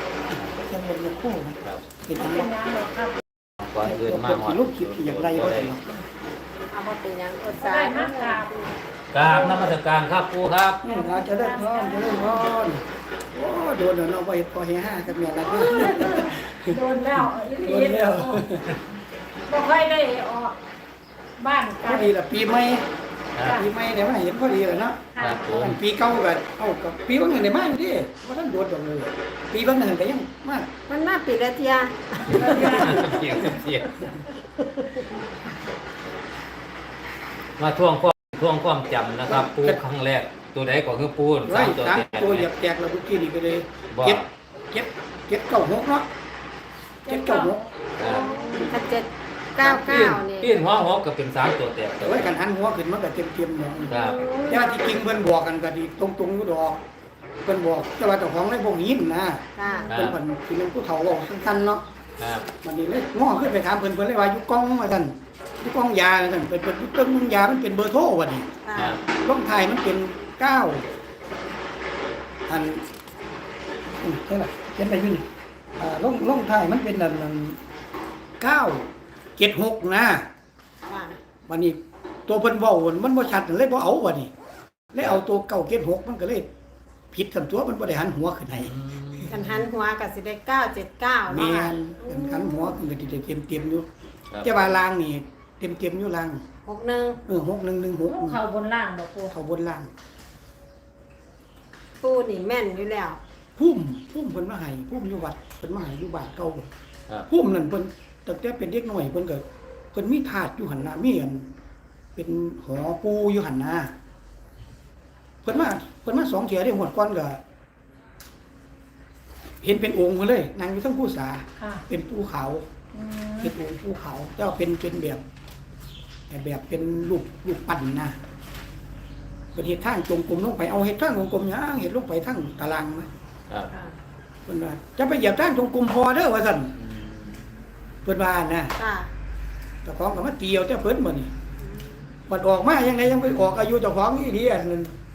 จะเป็นลูกคู่นะครับเป็นเป็ทั้นงหมดยังหรอกครับก่อนอื่นมาหอดลูกคิดอย่างไรก็ได้เอามาเป็นยังอดได้สายมากราบกราบนมัสการครับครูครับนี่เราจะได้พรจะได้พรโอ้โดนเดี๋ยวเราไปพอเฮห้ากับเมียแล้วโดนแล้วอีหโดลีนแล้วบ่ค่อยได้ออกบ้านกัอนดีละปีใหม่ ครับปีใหม่เดี๋ยวมาเห็นพอดีเลยเนาะครับผม ปีเก่ากันเอ้ากับปีบางหนึ่งได้มาอยู่ดิว่าท่านโดดดอกเลยปีบางหนึ่งก็ยังมามันมาปีละเทียเสียงเสียงมาท่วงความท่วงความจำนะครับ ปูครั้งแรก ตัวใดก็คือปูนไล่สามตัวสามแตกตัวเหยียบแจกเราบุกี้นี่ก็เลยบ่เก็บเก็บเก็บเก้าหกเนาะเก็บเก้าหก ครับ ถ้าเจ็ด เก้าเก้านี่ปีนหัวหัวก็เป็นสามตัวแตกแต่ว่ากันหันหัวขึ้นมันก็เต็มเต็มๆเนาะครับญาติจริงเพิ่นบอกกันก็ดีตรงตรงๆอยู่ดอกเพิ่นบอกแต่ว่าเจ้าของได้บ่ยินนะค่ะเพิ่นเพิ่นคือเรื่องผู้เฒ่าเว้าสั้นๆเนาะครับวันนี้เลยง้อขึ้นไปถามเพิ่นเพิ่นเลยว่าอยู่กองว่าซั่นอยู่กองยาว่าซั่นเพิ่นเพิ่นอยู่เติมมึงยามันเป็นเบอร์โทรว่านี่ค่ะครับลงท้ายมันเป็นเก้าอันอืมใช่ล่ะเขียนได้อยู่นี่อ่าลงลงท้ายมันเป็นอันนั้นเก้า เจ็ดหกนะค่ะวันนี้ตัวเพิ่นเว้ามันบ่ชัดเลยบ่เอาว่านี่เลยเอาตัวเก้าเจ็ดหกมันก็เลยผิดกันตัวมันบ่ได้หันหัวขึ้นให้กันหันหัวกับสิได้เก้าเจ็ดเก้าแม่เนาะค่ะนกันหันหัวขึ้นก็สิได้เต็มๆอยู่ครับ แต่ว่าล่างนี่เต็มๆอยู่ล่างหกหนึ่งเออ6116เข้าบนล่างบ่ปูเขาบนล่างปูนี่แม่นอยู่แล้ว พุ่มพุ่มเพิ่นมาให้พุ่มอยู่วัดเพิ่นมาให้อยู่บ้านเก่าครับ พุ่มนั่นเพิ่น ตั้งแต่เป็นเด็กน้อยเพิ่นก็เพิ่นมีถาดอยู่หั่นน่ะมีอันเป็นหอปูอยู่หั่นน่ะเพิ่นมาเพิ่นมาสองเที่ยได้หวดก่อนก็เห็นเป็นองค์เพิ่นเลยนั่งอยู่ทั้งผู้สาค่ะเป็นภูเขาอืมเป็นองค์ภูเขาเจ้าเป็นเป็นแบบแบบเป็นรูปรูปปั้นนะเป็นเฮ็ดทางจงกรมลงไปเอาเฮ็ดทางจงกรมหยังเฮ็ดลงไปทางตารางนะครับค่ะ เพิ่นว่าจะไปเหยียบทางจงกรมพอเด้อว่าซั่นอืม เพิ่นว่านะค่ะเจ้าของก็มาเตียวเจ้าเพิ่นบ่นี่บัดออกมายังไงยังไปออกอายุเจ้าของอีดีอันนั้น